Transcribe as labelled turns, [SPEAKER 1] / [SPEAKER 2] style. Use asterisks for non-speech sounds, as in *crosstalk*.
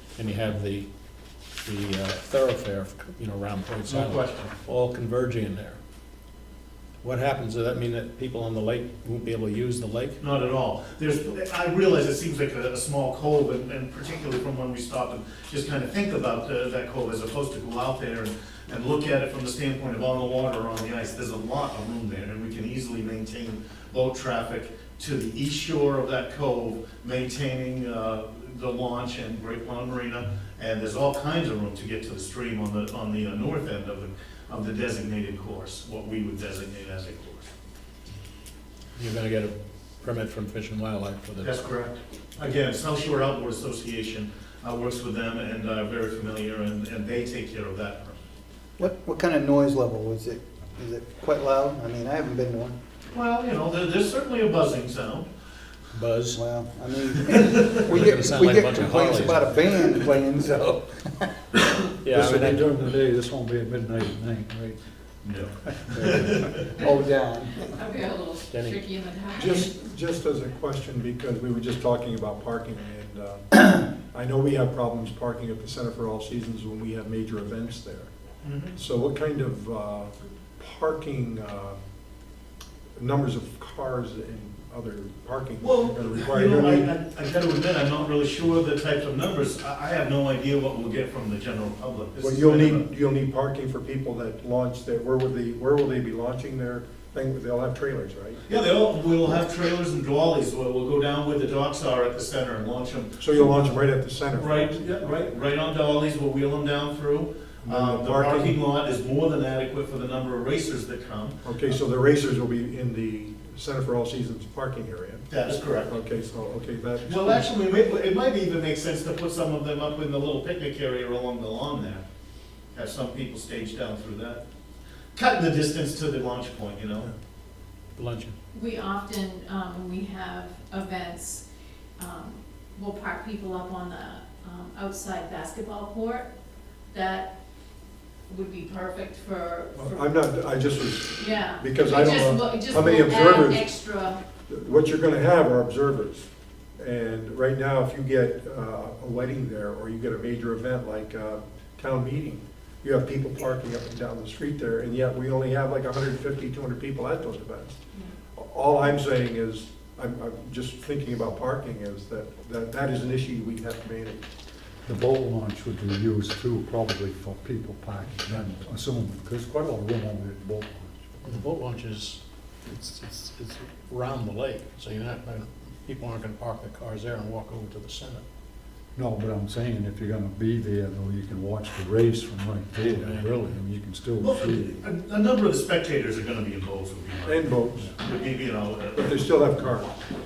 [SPEAKER 1] and you have the, the uh, thoroughfare, you know, around Point
[SPEAKER 2] No
[SPEAKER 1] Silent,
[SPEAKER 2] question.
[SPEAKER 1] all converging in there. What happens, does that mean that people on the lake won't be able to use the lake?
[SPEAKER 2] Not at all. There's, I realize it seems like a, a small cove, and, and particularly from when we stop and just kind of think about uh, that cove as opposed to go out there and, and look at it from the standpoint of on the water or on the ice. There's a lot of room there, and we can easily maintain boat traffic to the east shore of that cove, maintaining, uh, the launch and Great Pond Marina. And there's all kinds of room to get to the stream on the, on the uh, north end of the, of the designated course, what we would designate as a course.
[SPEAKER 1] You're gonna get a permit from Fish and Wildlife for this.
[SPEAKER 2] That's correct. Again, South Shore Outboard Association uh, works with them and uh, very familiar, and and they take care of that.
[SPEAKER 3] What, what kind of noise level is it? Is it quite loud? I mean, I haven't been to one.
[SPEAKER 2] Well, you know, there- there's certainly a buzzing sound.
[SPEAKER 1] Buzz,
[SPEAKER 3] Well, I mean,
[SPEAKER 1] *laughs*
[SPEAKER 3] we
[SPEAKER 1] They're gonna
[SPEAKER 3] get,
[SPEAKER 1] sound
[SPEAKER 3] we
[SPEAKER 1] like a
[SPEAKER 3] get
[SPEAKER 1] bunch of
[SPEAKER 3] complaints
[SPEAKER 1] hollies.
[SPEAKER 3] about a band
[SPEAKER 1] *laughs*
[SPEAKER 3] playing, so.
[SPEAKER 1] yeah, I
[SPEAKER 4] This will be
[SPEAKER 1] mean,
[SPEAKER 4] during the day, this won't be at midnight at night, right?
[SPEAKER 2] No.
[SPEAKER 3] Oh, down.
[SPEAKER 5] I'd be a little
[SPEAKER 1] Denny.
[SPEAKER 5] tricky in the back.
[SPEAKER 4] Just, just as a question, because we were just talking about parking, and uh, I know we have problems parking at the Center for All Seasons when we have major events there.
[SPEAKER 2] Mhm.
[SPEAKER 4] So what kind of uh, parking, uh, numbers of cars and other parking are
[SPEAKER 2] Well,
[SPEAKER 4] going to
[SPEAKER 2] you
[SPEAKER 4] require?
[SPEAKER 2] know, I, I- I gotta admit, I'm not really sure of the types of numbers. I, I have no idea what we'll get from the general public. This
[SPEAKER 4] Well,
[SPEAKER 2] is
[SPEAKER 4] you'll
[SPEAKER 2] kind of a-
[SPEAKER 4] need, you'll need parking for people that launch their, where will they, where will they be launching their thing? They'll have trailers, right?
[SPEAKER 2] Yeah, they'll, we'll have trailers and dollies, we'll, we'll go down where the docks are at the center and launch them.
[SPEAKER 4] So you'll launch them right at the center.
[SPEAKER 2] Right, yeah, right, right on dollies, we'll wheel them down through.
[SPEAKER 4] And then
[SPEAKER 2] Uh, The parking lot is more than adequate for the number of racers that come.
[SPEAKER 4] Okay, so the racers will be in the Center for All Seasons parking area.
[SPEAKER 2] That is correct.
[SPEAKER 4] Okay, so, okay, that.
[SPEAKER 2] Well, actually, it might- it might even make sense to put some of them up in the little picnic area along the lawn there. Have some people stage down through that. Cutting the distance to the launch point, you know?
[SPEAKER 1] luncheon.
[SPEAKER 5] We often, um, when we have events, um, we'll park people up on the, um, outside basketball court. That would be perfect for, for,
[SPEAKER 4] I'm not, I just was,
[SPEAKER 5] yeah.
[SPEAKER 4] because I don't
[SPEAKER 5] It just
[SPEAKER 4] know
[SPEAKER 5] will- it just
[SPEAKER 4] how many
[SPEAKER 5] will add
[SPEAKER 4] observers-
[SPEAKER 5] Extra,
[SPEAKER 4] what you're gonna have are observers. And right now, if you get uh, a wedding there, or you get a major event like uh, town meeting, you have people parking up and down the street there, and yet we only have like 150, 200 people at those events. All I'm saying is, I'm, I'm just thinking about parking is that, that, that is an issue we have to manage.
[SPEAKER 6] The boat launch would be used too, probably for people parking, I'm assuming, because there's quite a lot of room over at the boat launch.
[SPEAKER 1] The boat launch is, it's, it's, it's around the lake, so you're not, gonna- people aren't gonna park their cars there and walk over to the center.
[SPEAKER 6] No, but I'm saying if you're gonna be there, though, you can watch the race from right there, really, and you can still
[SPEAKER 2] Well,
[SPEAKER 6] see.
[SPEAKER 2] a, a number of the spectators are gonna be involved, would be
[SPEAKER 4] And
[SPEAKER 2] my-
[SPEAKER 4] boats,
[SPEAKER 2] would be, you know. uh,
[SPEAKER 4] but they still have cars.